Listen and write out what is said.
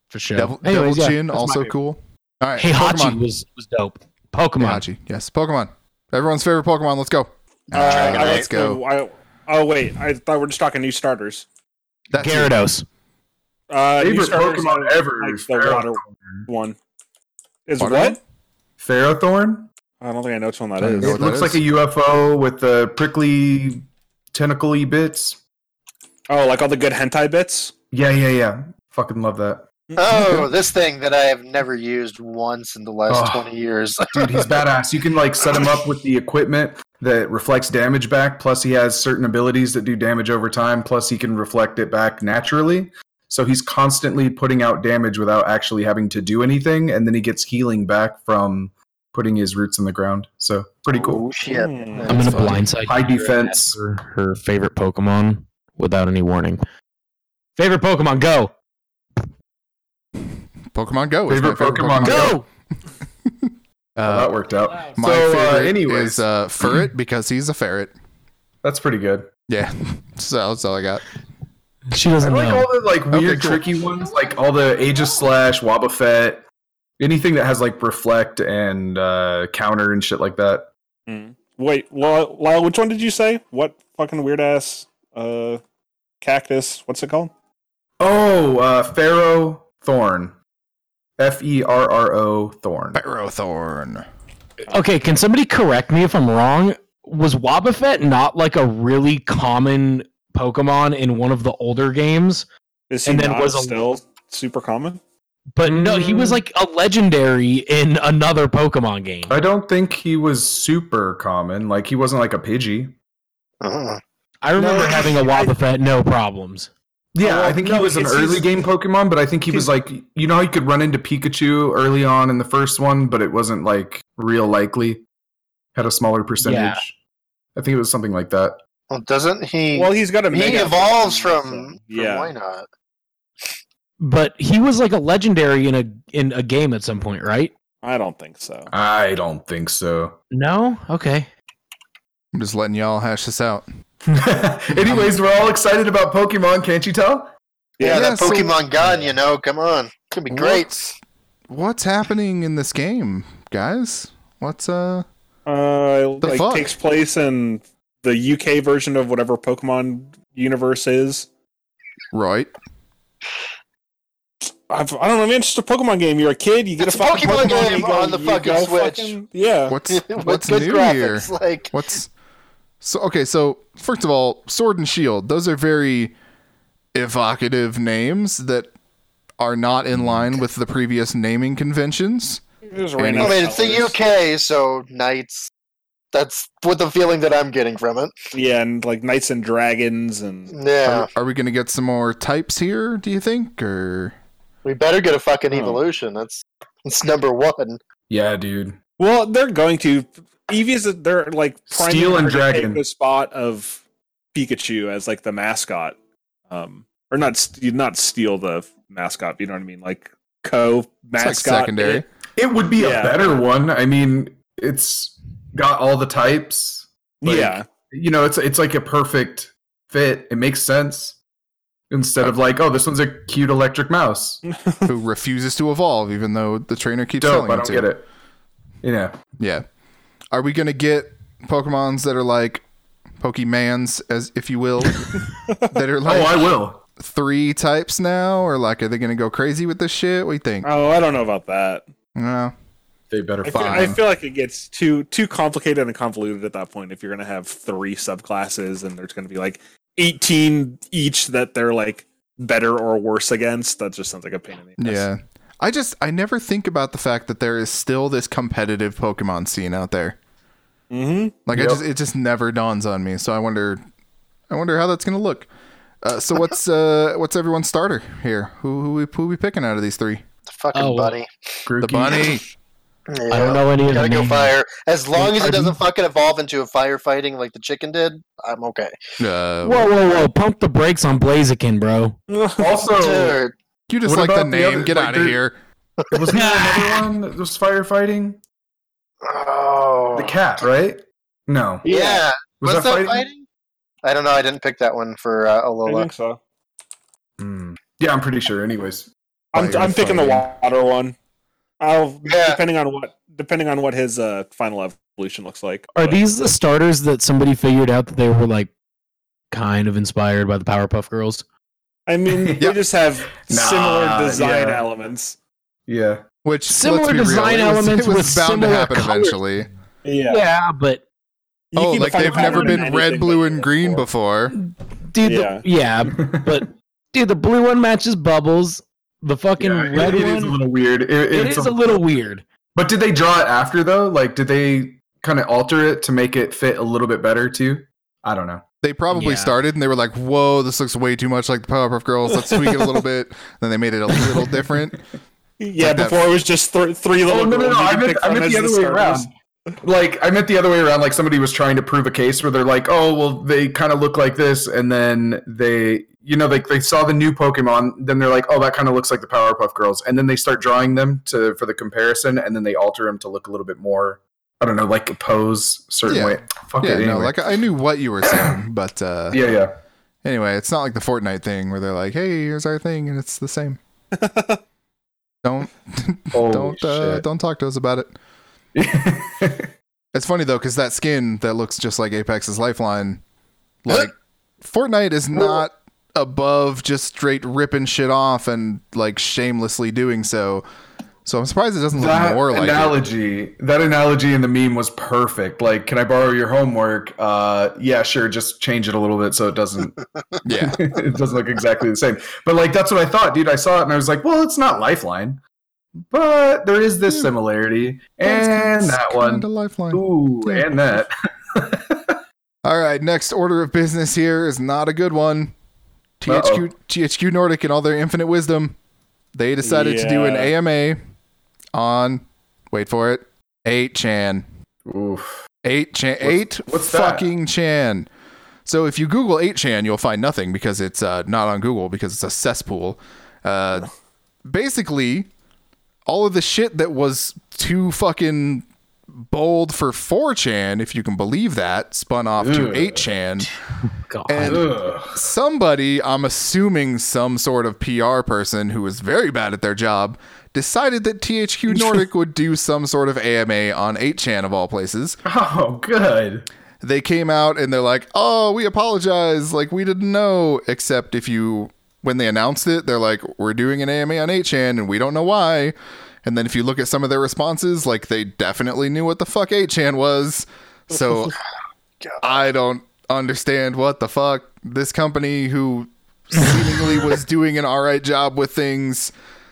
for sure. Devil, Anyways, Devil yeah, Chin that's my also favorite. cool. All right, Heihachi Pokemon. was was dope. Pokemon. Heihachi. Yes, Pokemon. Everyone's favorite Pokemon. Let's go. Uh, Alright, I- let's go. I- Oh, wait, I thought we were just talking new starters. That too. Gyarados. Uh, new favorite starters Pokemon are ever like is the water Ferrothorn. one. Is Water what? Ferrothorn? I don't think I know which one that I don't is. know It what that looks like a is. UFO with the prickly, tentacly bits. Oh, like all the good hentai bits. Yeah, yeah, yeah. Fucking love that. Oh, this thing that I have never used once in the last Oh. 20 years. Dude, he's badass. You can like set him up with the equipment that reflects damage back. Plus, he has certain abilities that do damage over time. Plus, he can reflect it back naturally. So he's constantly putting out damage without actually having to do anything, and then he gets healing back from putting his roots in the ground. So pretty cool. Oh, shit. Hmm. I'm gonna That's funny. blindside High defense. her, her favorite Pokemon without any warning. Favorite Pokemon, go, Pokemon Go. is my Favorite Pokemon Go. go. Well, Uh, that worked out. my So, uh, favorite anyways. is uh, Ferret because he's a ferret. That's pretty good. Yeah, so that's all I got. She I doesn't like know. all the like Okay, weird, cool. tricky ones, like all the Aegis slash Wobbuffet, anything that has like reflect and uh, counter and shit like that. Hmm. Wait, Lyle, Lyle, which one did you say? What fucking weird ass uh, cactus? What's it called? Oh, uh, Pharaoh Thorn, F E R R O Thorn. Ferrothorn. Okay, can somebody correct me if I'm wrong? Was Wobbuffet not like a really common Pokemon in one of the older games? Is he And then not was a- still super common? But no, he Mm. was like a legendary in another Pokemon game. I don't think he was super common. Like he wasn't like a Pidgey. Uh-uh. I remember No, having a Wobbuffet, no problems. Yeah, Well, I think no, he was an it's- early he's- game Pokemon, but I think he was he's- like you know how you could run into Pikachu early on in the first one, but it wasn't like real likely. Had a smaller percentage. Yeah. I think it was something like that. Well, doesn't he? Well, he's got a. he mega evolves so- from. from yeah. Why not? But he was like a legendary in a in a game at some point, right? I don't think so. I don't think so. No? Okay. I'm just letting y'all hash this out. Anyways, we're all excited about Pokemon, can't you tell? Yeah, Yeah, that so- Pokemon gun, you know, come on. Could be great. What's, what's happening in this game, guys? What's uh? Uh, The like fuck? takes place in the UK version of whatever Pokemon universe is. Right. I've, I don't know, man. It's just a Pokemon game. You're a kid. You get It's a a fucking Pokemon Pokemon, game you go- on the you fucking go Switch. fucking- yeah. What's With what's good new here? graphics, Like, What's so okay? So first of all, Sword and Shield. Those are very evocative names that are not in line with the previous naming conventions. It was I random I mean, it's colors. the UK, so knights. That's what the feeling that I'm getting from it. Yeah, and like Knights and Dragons and Yeah, Are, are we going to get some more types here? Do you think? Or we better get a fucking Oh. evolution. That's that's number one. Yeah, dude. well, they're going to Eevees. They're like priming Steel and her to take Dragon. the spot of Pikachu as like the mascot, um, or not st- you not steal the mascot. You know what I mean? Like co It's mascot. like secondary. It would be Yeah. a better one. I mean, it's got all the types. Like, yeah, You know, it's it's like a perfect fit. It makes sense. Instead of like, oh, this one's a cute electric mouse. who refuses to evolve, even though the trainer keeps Dope. telling I him don't to. get it. You know, Yeah. Are we gonna get Pokemons that are like Pokemans, as if you will, that are like oh, I will. three types now, or like are they gonna go crazy with this shit? What do you think? Oh, I don't know about that. No. They better I feel, find. I feel like it gets too too complicated and convoluted at that point. If you're gonna have three subclasses and there's gonna be like 18 each that they're like better or worse against, that just sounds like a pain in the ass. Yeah. I just I never think about the fact that there is still this competitive Pokemon scene out there. Mm-hmm. Like I Yep. just it just never dawns on me. So I wonder I wonder how that's gonna look. Uh, so what's uh what's everyone's starter here? Who who we who we picking out of these three? The fucking Oh, well. bunny. The bunny. Yeah. I don't know any of Gotta the go names. fire. As long as it Pardon? doesn't fucking evolve into a firefighting like the chicken did, I'm okay. Uh, Whoa, whoa, whoa! Pump the brakes on Blaziken, bro. Mm-hmm. Also, Dude, you just What like the about the name. other- Get like out of the- here. wasn't there another one that was firefighting? oh. The cat, right? No. Yeah. Was Was that, that fighting? I don't know. I didn't pick that one for uh, Alola. so. Hmm. Yeah, I'm pretty sure. Anyways, I'm, Fire I'm picking the fighting. water one. I'll Yeah. depending on what depending on what his uh, final evolution looks like. Are But these the starters that somebody figured out that they were like kind of inspired by the Powerpuff Girls? I mean, Yeah. they just have Nah, similar design yeah. elements. yeah. Which Similar let's be real, design it was- elements it was with bound to similar happen colors. eventually. Yeah. but You oh, can like find they've a never pattern in been red, anything blue, that and you green look before. dude, Yeah. the, yeah, but dude, the blue one matches Bubbles. The fucking Yeah, red it, it is a one, little weird. It- it it's is a little weird. But did they draw it after though? Like, did they kind of alter it to make it fit a little bit better too? I don't know. They probably Yeah. started and they were like, "Whoa, this looks way too much like the Powerpuff Girls. Let's tweak it a little bit." Then they made it a little different. Yeah, Like that- before it was just th- three little. Oh no no girls no! you I could meant, pick I from meant as the other way starters. around. Like I meant the other way around. Like somebody was trying to prove a case where they're like, oh well, they kind of look like this, and then they, you know, like they saw the new Pokemon, then they're like, oh, that kind of looks like the Powerpuff Girls, and then they start drawing them to for the comparison, and then they alter them to look a little bit more. I don't know, like a pose certain Yeah. way. Fuck yeah, it. Anyway. no, like I knew what you were saying, but uh, yeah, yeah. anyway, it's not like the Fortnite thing where they're like, "Hey, here's our thing," and it's the same. don't Holy don't uh, don't talk to us about it. shit. It's funny though, because that skin that looks just like Apex's lifeline, like Fortnite is not above just straight ripping shit off and like shamelessly doing so. So I'm surprised it doesn't look that more like it. analogy that analogy in the meme was perfect like can i borrow your homework uh yeah sure just change it a little bit so it doesn't Yeah, it doesn't look exactly the same but like that's what i thought dude i saw it and i was like well it's not lifeline but there is Hmm. this Yeah. similarity and that one Kinda lifeline. ooh Yeah. and that All right, next order of business here is not a good one. THQ THQ Nordic and all their infinite wisdom, they decided to do an Yeah. AMA on wait for it, eight chan. Oof. Eight chan, What's- eight what's that? fucking chan. So if you Google eight chan, you'll find nothing because it's uh, not on Google because it's a cesspool. Uh, basically, all of the shit that was too fucking bold for four chan, if you can believe that, spun off to Ugh. eight chan. God, And- Ugh. Somebody, I'm assuming some sort of PR person who was very bad at their job, decided that THQ Nordic would do some sort of AMA on 8chan of all places oh good they came out and they're like, "Oh, we apologize. Like we didn't know." Except if you when they announced it, they're like, "We're doing an AMA on 8chan and we don't know why." And then if you look at some of their responses, like they definitely knew what the fuck 8chan was. So I don't understand what the fuck this company who seemingly was doing an all right job with things